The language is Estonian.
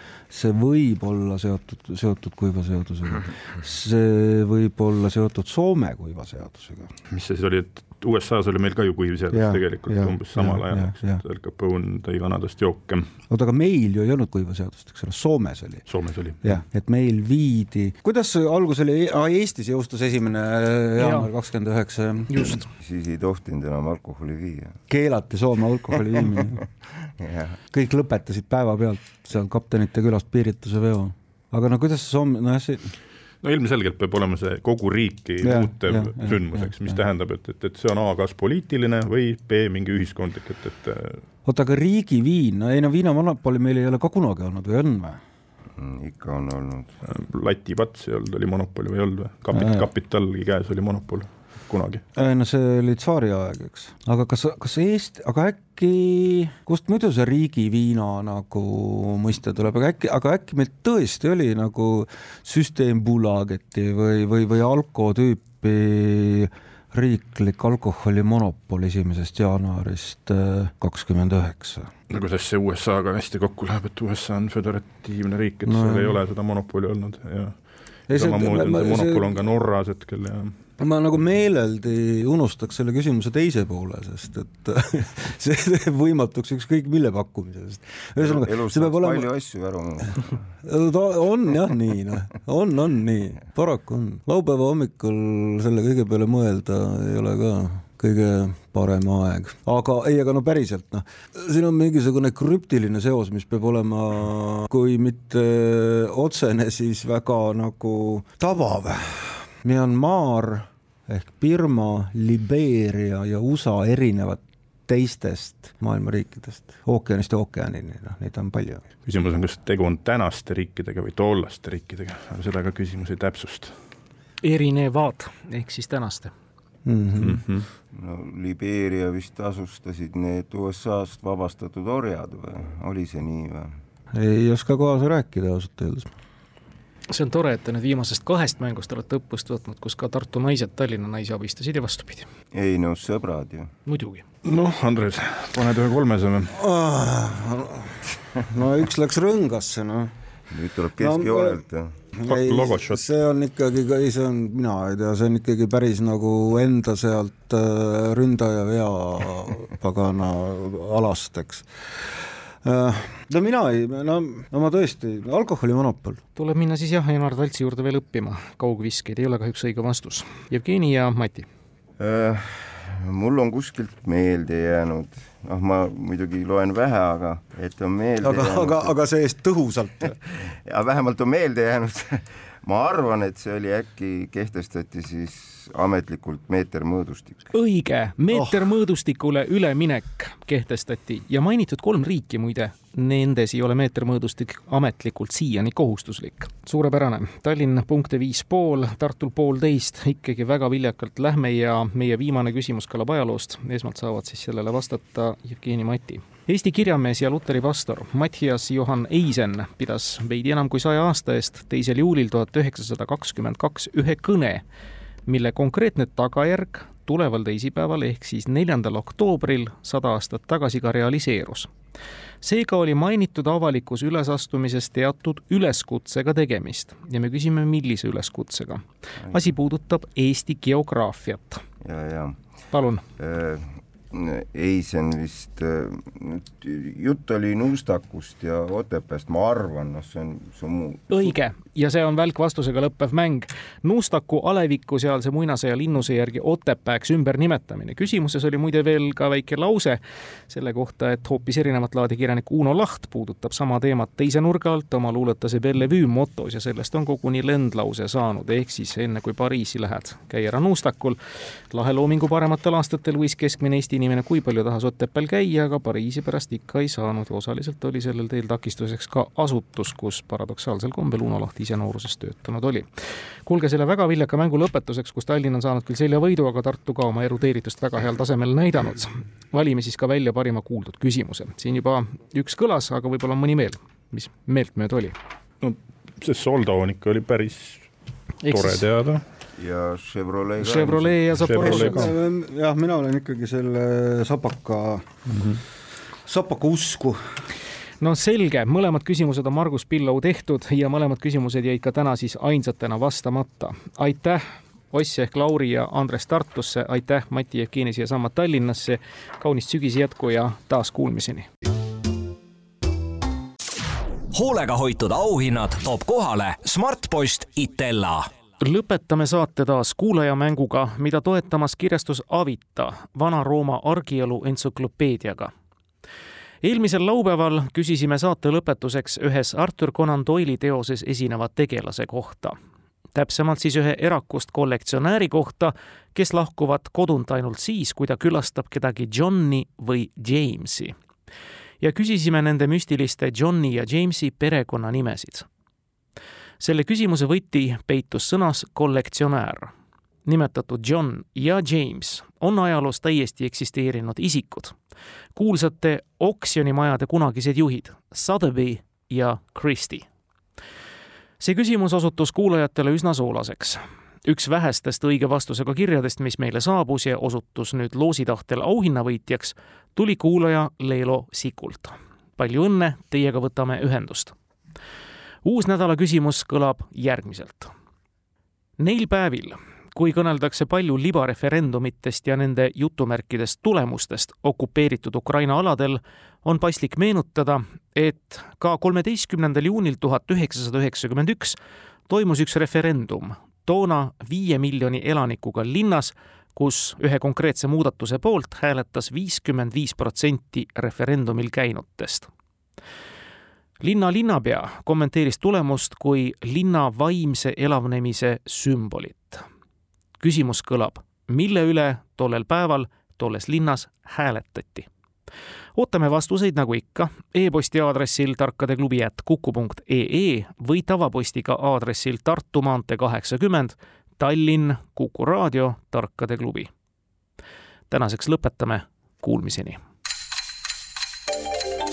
see võib olla seotud, seotud kuivaseadusega. see võib olla seotud Soome kuivaseadusega. mis see siis oli, et USA-s oli meil ka ju kuiv seadus tegelikult ja, umbes samal ajal, eks, et Al Capone tõi vanadest jooke. oota, aga meil ju ei olnud kuiva seadust, eks ole, Soomes oli. Soomes oli. jah, et meil viidi, kuidas algus oli, Eestis jõustus esimene jaanuar kakskümmend üheksa. just. siis ei tohtinud enam alkoholi viia. keelati Soome alkoholi viimine kõik lõpetasid päevapealt seal kaptenite külast piirituse veo. aga no kuidas Soome, nojah, see no ilmselgelt peab olema see kogu riiki muutev sündmuseks, mis ja, tähendab, et, et, et see on A kas poliitiline või B mingi ühiskondlik, et, et oota, aga riigiviin, no ei no viinamonopoli meil ei ole ka kunagi olnud või on või? Mm, ikka on olnud. Läti pats ei olnud, oli monopol või ei olnud või? Kapit-, Kapitalgi käes oli monopol kunagi? no see oli tsaariaeg, eks. aga kas, kas Eesti, aga äkki, kust muidu see riigiviina nagu mõiste tuleb, aga äkki, aga äkki meil tõesti oli nagu süsteem Bulageti või, või, või Alko tüüpi riiklik alkoholimonopol esimesest jaanuarist äh, kakskümmend üheksa. no kuidas see USA-ga hästi kokku läheb, et USA on föderatiivne riik, et no, seal ei ole seda monopoli olnud ja samamoodi on see monopol on ka Norras hetkel ja ma nagu meeleldi unustaks selle küsimuse teise poole, sest et see teeb võimatuks ükskõik mille pakkumise, sest ühesõnaga elus saaks olema... palju asju ära unustada on jah nii, noh, on, on nii, paraku on. laupäeva hommikul selle kõige peale mõelda ei ole ka kõige parem aeg, aga ei, aga no päriselt noh, siin on mingisugune krüptiline seos, mis peab olema, kui mitte otsene, siis väga nagu tabav Myanmar ehk Birma, Libeeria ja USA erinevad teistest maailma riikidest, ookeanist ookeanini, noh, neid on palju. küsimus on, kas tegu on tänaste riikidega või tollaste riikidega, aga seda ka küsimus ei täpsusta. erinevad, ehk siis tänaste mm. -hmm. Mm -hmm. no Libeeria vist asustasid need USA-st vabastatud orjad või oli see nii või? ei oska kaasa rääkida ausalt öeldes see on tore, et te nüüd viimasest kahest mängust olete õppust võtnud, kus ka Tartu naised Tallinna naisi abistasid ja vastupidi. ei no sõbrad ju. muidugi. noh, Andres, paned ühe kolmese või? no üks läks rõngasse, noh. nüüd tuleb keskjoonelt no, see on ikkagi, ei see on, mina ei tea, see on ikkagi päris nagu enda sealt äh, ründaja vea pagana alast, eks no mina ei, no, no ma tõesti, alkoholimonopol. tuleb minna siis jah, Janar Taltsi juurde veel õppima, kaugviskeid ei ole kahjuks õige vastus. Jevgeni ja Mati äh,. mul on kuskilt meelde jäänud noh, ma muidugi loen vähe, aga et on meelde aga, aga, aga see-eest tõhusalt ja vähemalt on meelde jäänud ma arvan, et see oli äkki, kehtestati siis ametlikult meetermõõdustik. õige, meetermõõdustikule oh. üleminek kehtestati. Ja mainitud kolm riiki muide, nendes ei ole meetermõõdustik ametlikult siiani kohustuslik. suurepärane, Tallinn punkte viis pool, Tartul poolteist, ikkagi väga viljakalt lähme ja meie viimane küsimus kõlab ajaloost, esmalt saavad siis sellele vastata Jevgeni Mati. Eesti kirjamees ja luteri pastor Mattias Johann Eisen pidas veidi enam kui saja aasta eest, teisel juulil tuhat üheksasada kakskümmend kaks ühe kõne, mille konkreetne tagajärg tuleval teisipäeval ehk siis neljandal oktoobril sada aastat tagasi ka realiseerus. seega oli mainitud avalikus ülesastumises teatud üleskutsega tegemist ja me küsime, millise üleskutsega. asi puudutab Eesti geograafiat. palun äh ei, see on vist, äh, jutt oli Nuustakust ja Otepääst, ma arvan, noh, see on, muu. õige, ja see on välkvastusega lõppev mäng. Nuustaku aleviku sealse muinasõja linnuse järgi Otepääks ümbernimetamine. küsimuses oli muide veel ka väike lause selle kohta, et hoopis erinevat laadi kirjanik Uno Laht puudutab sama teemat teise nurga alt oma luuletuse Bellevue motos ja sellest on koguni lendlause saanud, ehk siis enne kui Pariisi lähed, käi ära Nuustakul. lahe loomingu parematel aastatel võis keskmine Eesti inimene kui palju tahas Otepääl käia, aga Pariisi pärast ikka ei saanud ja osaliselt oli sellel teel takistuseks ka asutus, kus paradoksaalsel kombel Uno Laht ise nooruses töötanud oli. kuulge, selle väga viljaka mängu lõpetuseks, kus Tallinn on saanud küll seljavõidu, aga Tartu ka oma erudeeritust väga heal tasemel näidanud, valime siis ka välja parima kuuldud küsimuse. siin juba üks kõlas, aga võib-olla on mõni veel, mis meeltmööda oli? no see Soldon ikka oli päris Eks tore teada ja Chevrolet ka. Chevrolet ja Zaporožje ka. jah, mina olen ikkagi selle Sapaka mm, -hmm. Sapaka usku no selge, mõlemad küsimused on Margus Pillau tehtud ja mõlemad küsimused jäid ka täna siis ainsatena vastamata. aitäh, Oss ehk Lauri ja Andres Tartusse, aitäh, Mati Jevgeni siiasamma Tallinnasse, kaunist sügise jätku ja taas kuulmiseni. hoolega hoitud auhinnad toob kohale Smartpost Itella lõpetame saate taas kuulajamänguga, mida toetamas kirjastus Avita, Vana-Rooma argielu entsüklopeediaga eelmisel laupäeval küsisime saate lõpetuseks ühes Arthur Conan Doyle'i teoses esineva tegelase kohta. täpsemalt siis ühe erakust kollektsionääri kohta, kes lahkuvad kodunt ainult siis, kui ta külastab kedagi Johni või Jamesi. ja küsisime nende müstiliste Johni ja Jamesi perekonnanimesid. Selle küsimuse võti peitus sõnas kollektsionäär nimetatud John ja James on ajaloos täiesti eksisteerinud isikud. kuulsate oksjonimajade kunagised juhid Sotheby ja Christie. see küsimus osutus kuulajatele üsna soolaseks. üks vähestest õige vastusega kirjadest, mis meile saabus ja osutus nüüd loositahtel auhinnavõitjaks, tuli kuulaja Leelo Sikult. palju õnne, teiega võtame ühendust. Uus nädala küsimus kõlab järgmiselt. Neil päevil kui kõneldakse palju libareferendumitest ja nende jutumärkidest tulemustest okupeeritud Ukraina aladel, on paslik meenutada, et ka kolmeteistkümnendal juunil tuhat üheksasada üheksakümmend üks toimus üks referendum toona viie miljoni elanikuga linnas, kus ühe konkreetse muudatuse poolt hääletas viiskümmend viis protsenti referendumil käinutest linna linnapea kommenteeris tulemust kui linna vaimse elavnemise sümbolit küsimus kõlab, mille üle tollel päeval tolles linnas hääletati? ootame vastuseid nagu ikka e-posti aadressil tarkadeklubi at kuku.ee või tavapostiga aadressil Tartu maantee kaheksakümmend, Tallinn, Kuku raadio, Tarkade klubi. tänaseks lõpetame, kuulmiseni